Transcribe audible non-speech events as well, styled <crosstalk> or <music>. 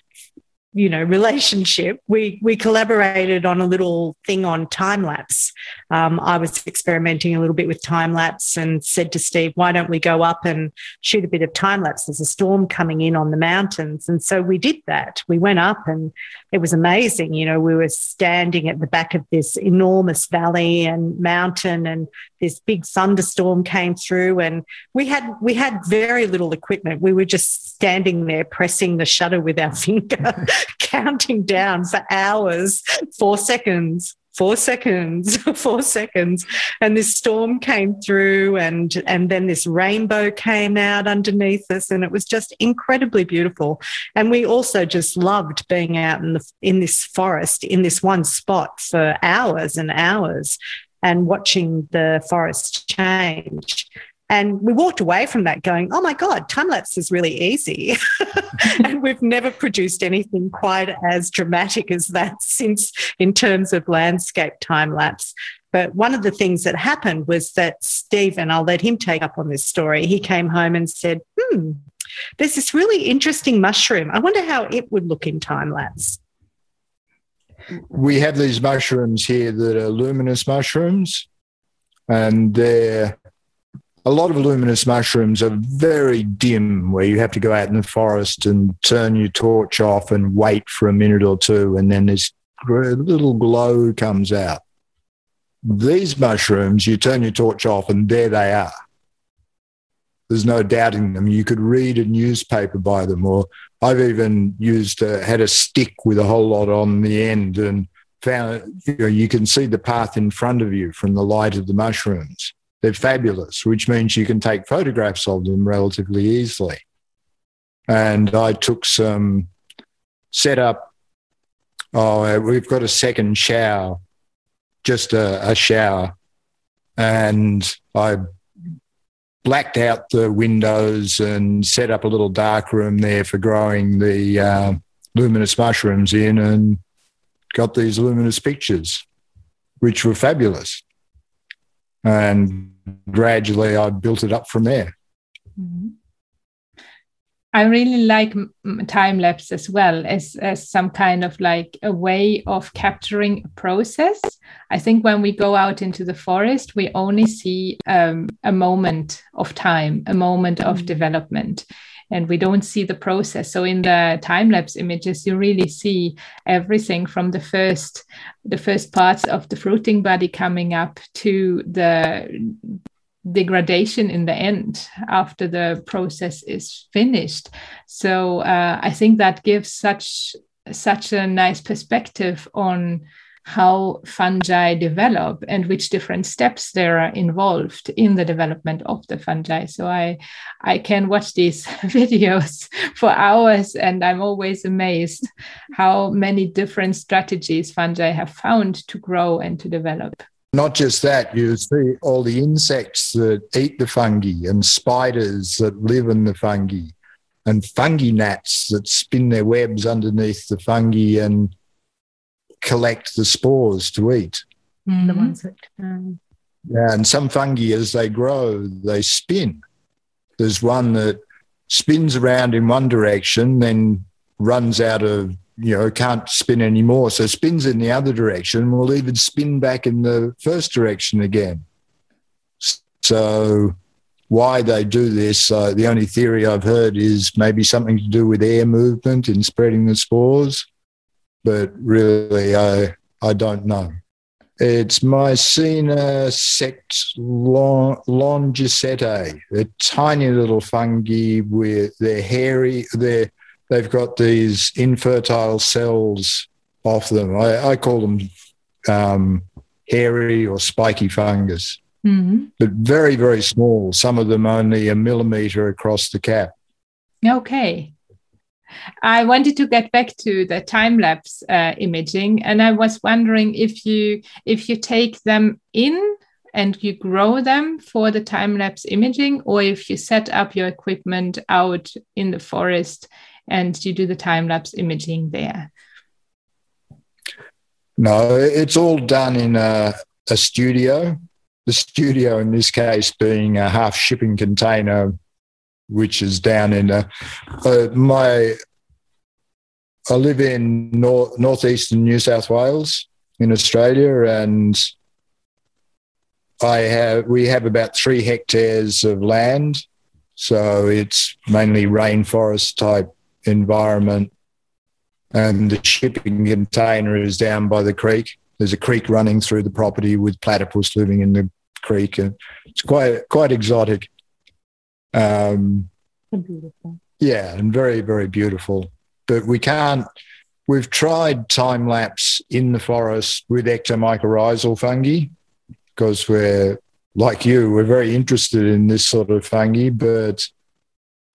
you know relationship we we collaborated on a little thing on time lapse. Um, i was experimenting a little bit with time lapse and said to steve why don't we go up and shoot a bit of time lapse? There's a storm coming in on the mountains. And so we did that. We went up and it was amazing. You know we were standing at the back of this enormous valley and mountain and this big thunderstorm came through and we had we had very little equipment. We were just standing there pressing the shutter with our <laughs> finger <laughs> counting down for hours, four seconds, four seconds, <laughs> four seconds. And this storm came through and, and then this rainbow came out underneath us. And it was just incredibly beautiful. And we also just loved being out in the, in this forest, in this one spot for hours and hours and watching the forest change. And we walked away from that going, oh my God, time lapse is really easy. <laughs> and we've never produced anything quite as dramatic as that since, in terms of landscape time lapse. But one of the things that happened was that Steve, and I'll let him take up on this story, he came home and said, hmm, there's this really interesting mushroom. I wonder how it would look in time lapse. We have these mushrooms here that are luminous mushrooms, and they're a lot of luminous mushrooms are very dim, where you have to go out in the forest and turn your torch off and wait for a minute or two, and then this little glow comes out. These mushrooms, you turn your torch off, and there they are. There's no doubting them. You could read a newspaper by them, or I've even used a, had a stick with a whole lot on the end and found you know you can see the path in front of you from the light of the mushrooms they're fabulous, which means you can take photographs of them relatively easily. And I took some set up. Oh, we've got a second shower, just a, a shower, and I blacked out the windows and set up a little dark room there for growing the uh, luminous mushrooms in, and got these luminous pictures, which were fabulous and gradually I built it up from there. Mm-hmm. I really like time lapse as well as, as some kind of like a way of capturing a process. I think when we go out into the forest, we only see um, a moment of time, a moment of mm-hmm. development and we don't see the process. So in the time lapse images you really see everything from the first the first parts of the fruiting body coming up to the degradation in the end after the process is finished. So uh, i think that gives such such a nice perspective on how fungi develop and which different steps there are involved in the development of the fungi. So I I can watch these <laughs> videos for hours and I'm always amazed how many different strategies fungi have found to grow and to develop. Not just that, you see all the insects that eat the fungi and spiders that live in the fungi and fungi gnats that spin their webs underneath the fungi and collect the spores to eat. Mm-hmm. The ones that. Um... Yeah, and some fungi, as they grow, they spin. There's one that spins around in one direction, then runs out of, you know, can't spin anymore. So spins in the other direction, will even spin back in the first direction again. So, why they do this, uh, the only theory I've heard is maybe something to do with air movement in spreading the spores but really, I I don't know. It's Mycena sect long, longisetae. They're tiny little fungi with they're hairy. They're they've got these infertile cells off them. I, I call them um, hairy or spiky fungus, mm-hmm. but very very small. Some of them only a millimeter across the cap. Okay. I wanted to get back to the time lapse uh, imaging, and I was wondering if you if you take them in and you grow them for the time lapse imaging, or if you set up your equipment out in the forest and you do the time lapse imaging there. No, it's all done in a, a studio. The studio, in this case, being a half shipping container which is down in uh, uh, my. I live in north, northeastern New South Wales in Australia, and I have we have about three hectares of land, so it's mainly rainforest type environment. And the shipping container is down by the creek. There's a creek running through the property with platypus living in the creek, and it's quite quite exotic. Um, beautiful. Yeah, and very, very beautiful. But we can't, we've tried time lapse in the forest with ectomycorrhizal fungi because we're, like you, we're very interested in this sort of fungi, but